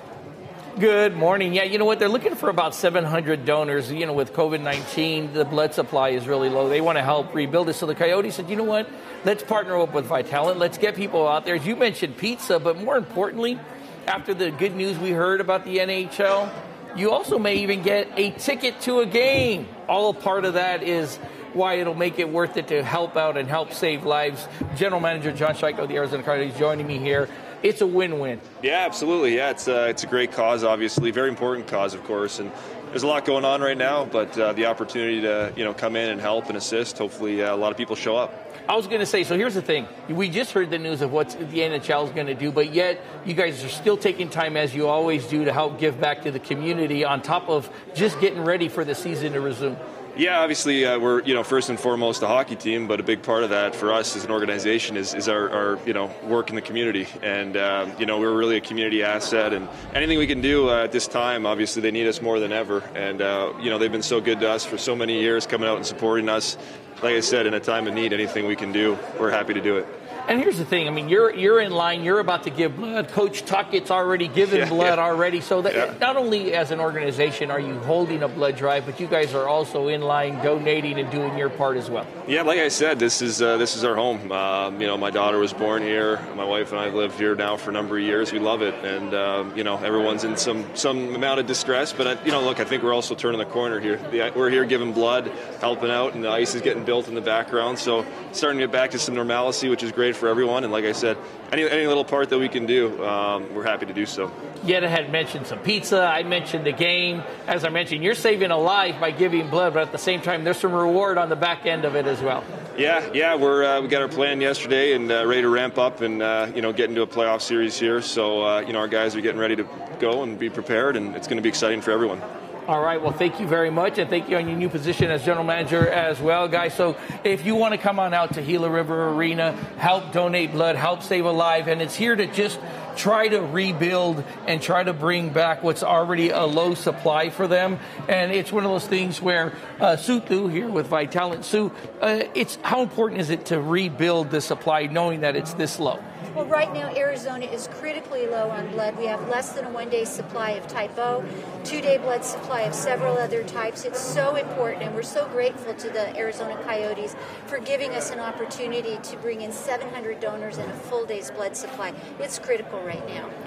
Good morning. Yeah, you know what? They're looking for about 700 donors. You know, with COVID 19, the blood supply is really low. They want to help rebuild it. So the Coyotes said, you know what? Let's partner up with Vitalant. Let's get people out there. As you mentioned, pizza, but more importantly, after the good news we heard about the NHL, you also may even get a ticket to a game. All part of that is why it'll make it worth it to help out and help save lives. General Manager John Strike of the Arizona Cardinals joining me here it's a win-win. Yeah, absolutely. Yeah, it's uh, it's a great cause, obviously, very important cause, of course, and there's a lot going on right now. But uh, the opportunity to you know come in and help and assist, hopefully, uh, a lot of people show up. I was going to say, so here's the thing. We just heard the news of what the NHL is going to do, but yet you guys are still taking time, as you always do, to help give back to the community on top of just getting ready for the season to resume. Yeah, obviously uh, we're you know first and foremost a hockey team, but a big part of that for us as an organization is, is our, our you know work in the community, and um, you know we're really a community asset, and anything we can do uh, at this time, obviously they need us more than ever, and uh, you know they've been so good to us for so many years, coming out and supporting us. Like I said, in a time of need, anything we can do, we're happy to do it. And here's the thing. I mean, you're you're in line. You're about to give blood. Coach Tocchet's already given yeah, blood yeah. already. So that yeah. not only as an organization are you holding a blood drive, but you guys are also in line donating and doing your part as well. Yeah, like I said, this is uh, this is our home. Um, you know, my daughter was born here. My wife and I live here now for a number of years. We love it, and um, you know, everyone's in some some amount of distress. But uh, you know, look, I think we're also turning the corner here. We're here giving blood, helping out, and the ice is getting built in the background. So starting to get back to some normalcy, which is great for everyone. And like I said, any, any little part that we can do, um, we're happy to do so. Yetta had mentioned some pizza. I mentioned the game. As I mentioned, you're saving a life by giving blood, but at the same time, there's some reward on the back end of it as well. Yeah, yeah, we're uh, we got our plan yesterday and uh, ready to ramp up and uh, you know get into a playoff series here. So uh, you know our guys are getting ready to go and be prepared, and it's going to be exciting for everyone. All right. Well, thank you very much, and thank you on your new position as general manager as well, guys. So, if you want to come on out to Gila River Arena, help donate blood, help save a life, and it's here to just try to rebuild and try to bring back what's already a low supply for them. And it's one of those things where uh, Sue here with Vitalant Sue, uh, it's how important is it to rebuild the supply knowing that it's this low? Well, right now, Arizona is critically low on blood. We have less than a one day supply of type O, two day blood supply of several other types. It's so important, and we're so grateful to the Arizona Coyotes for giving us an opportunity to bring in 700 donors and a full day's blood supply. It's critical right now.